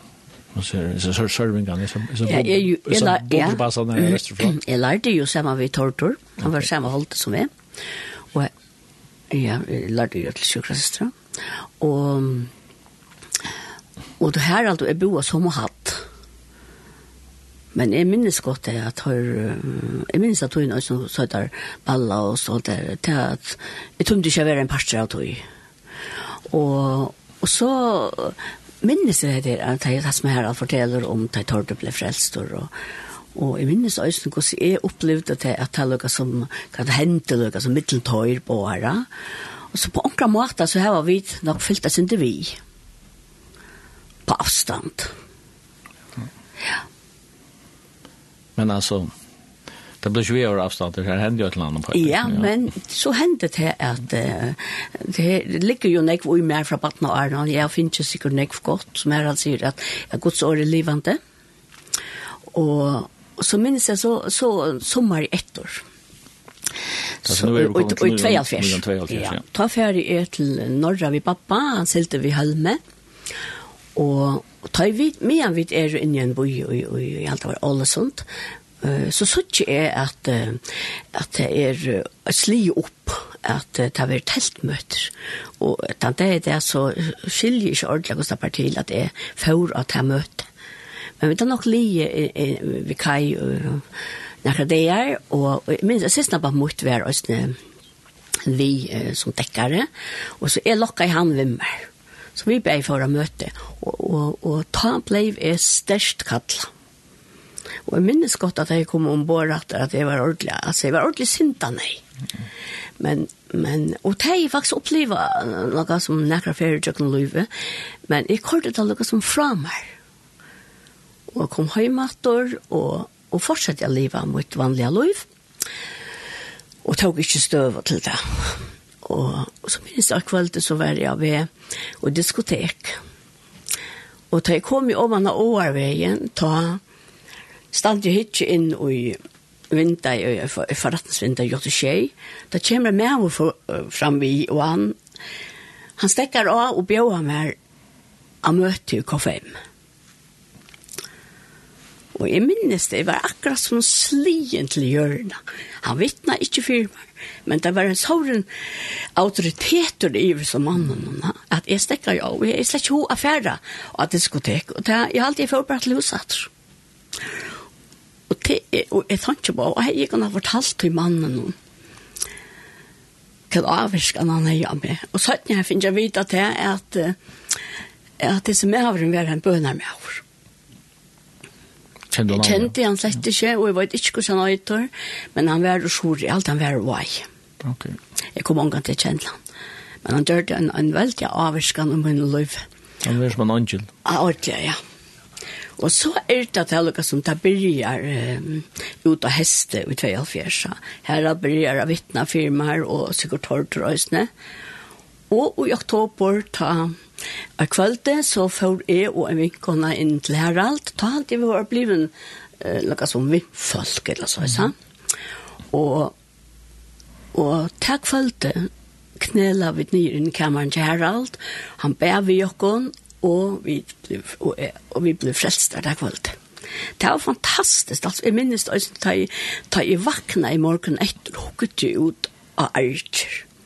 Man ser så så servingan så så Ja, jag eller ja. Jag lärde ju samma vid Tortor. Han var samma hållt som vi. Och ja, jag lärde ju till sjuksköterska. Och och det här alltså är boa som har hatt. Men jeg minnes godt det at her, jeg minnes at hun også så der balla og så der, til at jeg tømte ikke å være en parter av tog. Og, og så minnes jeg det at jeg tatt meg her og forteller om at jeg tørte ble frelst, og, og jeg minnes også hvordan jeg opplevde det, at det tar noe som kan hente noe som middeltøyer på her, og så på andre måter så har vi nok fyllt oss ikke vi, på avstand. Ja. Men altså, Det blir ju vår avstånd, det händer ju ett land på. Ja, ja, men så hände det att det ligger ju nek vi mer från Batna och Arna. Jag finns ju säkert nek gott som är alltså att jag Guds år är livande. Och så minns jag så så sommar i ett år. Så nu är det två alfärs. Ja, ta färdig är till norra vi pappa, han sälte vi Halme. Och ta vi medan vi är inne i en by og i allt var Ålesund så suttje er at, at det er sli opp at det var teltmøter. Og den det er det så skiljer ikke ordentlig hos det partiet at det er for at det er møte. Men vi tar nok li lige vi kai nærkere det er, og jeg minns, jeg minst sist når bare mot hver østene vi som dekkare, og så er lokka i han vimmer. Så vi ble for å møte, og, og, og ta blei er størst kattla. Og jeg minnes godt at jeg kom ombord at, at jeg var ordentlig, altså jeg var ordentlig sint av meg. Men, men, og det er faktisk opplevd noe som nekker ferie til å løpe, men jeg kortet til noe som framar. Og kom hjemmater, og, og fortsatte jeg livet mot vanlige løp. Og tog ikke støv til det. Og, og så minnes jeg kveldet så var jeg ved og diskotek. Og da jeg kom i ovan av åarveien, ta stod jeg ikke inn i vinda i forretningsvinda i Jotte Kjei. Da kommer jeg med meg fram vi, og han, han stekker av og bjør meg av møte i K5. Og jeg minnes det, jeg var akkurat som slien til hjørnet. Han vittna ikke for meg, men det var en sånn autoriteter i som mannen, at jeg stekker av, og jeg slett ikke ho affæra av diskotek, og det, jeg alltid forberedt løsatter. Og, te, og jeg tenkte på, og jeg gikk han og fortalt til mannen noen hva avvirskene han er av med. Og sånn jeg finner jeg vite at at, at det som er avren var en bønner med over. Kjente han? Kjente han slett ikke, og jeg vet ikke hvordan han øyter, men han var sjor i alt, han var vei. Ok. Jeg kom omgang til kjente han. Men han dørte en, en veldig avvirskan om min liv. Han var som en angel? Ja, ordentlig, ja. Og så er det til alle som tar byrjar um, ut av heste i 2004. Her er byrjar av vittnafirmaer og sikkert tortrøysene. Og i oktober ta av kvalitet så får jeg og en vinkona inn til Herald. Ta han til vi var bliven uh, noe som vi folk eller så, Mm. Og, og ta kvalitet knela vi ned i kameran til Herald. Han ber vi jokken, og vi ble, og, og vi ble frelst der kvalitet. Det var fantastisk. Altså, jeg minnes det, da jeg, da jeg vakna i morgen etter, hukket jeg ut av Archer.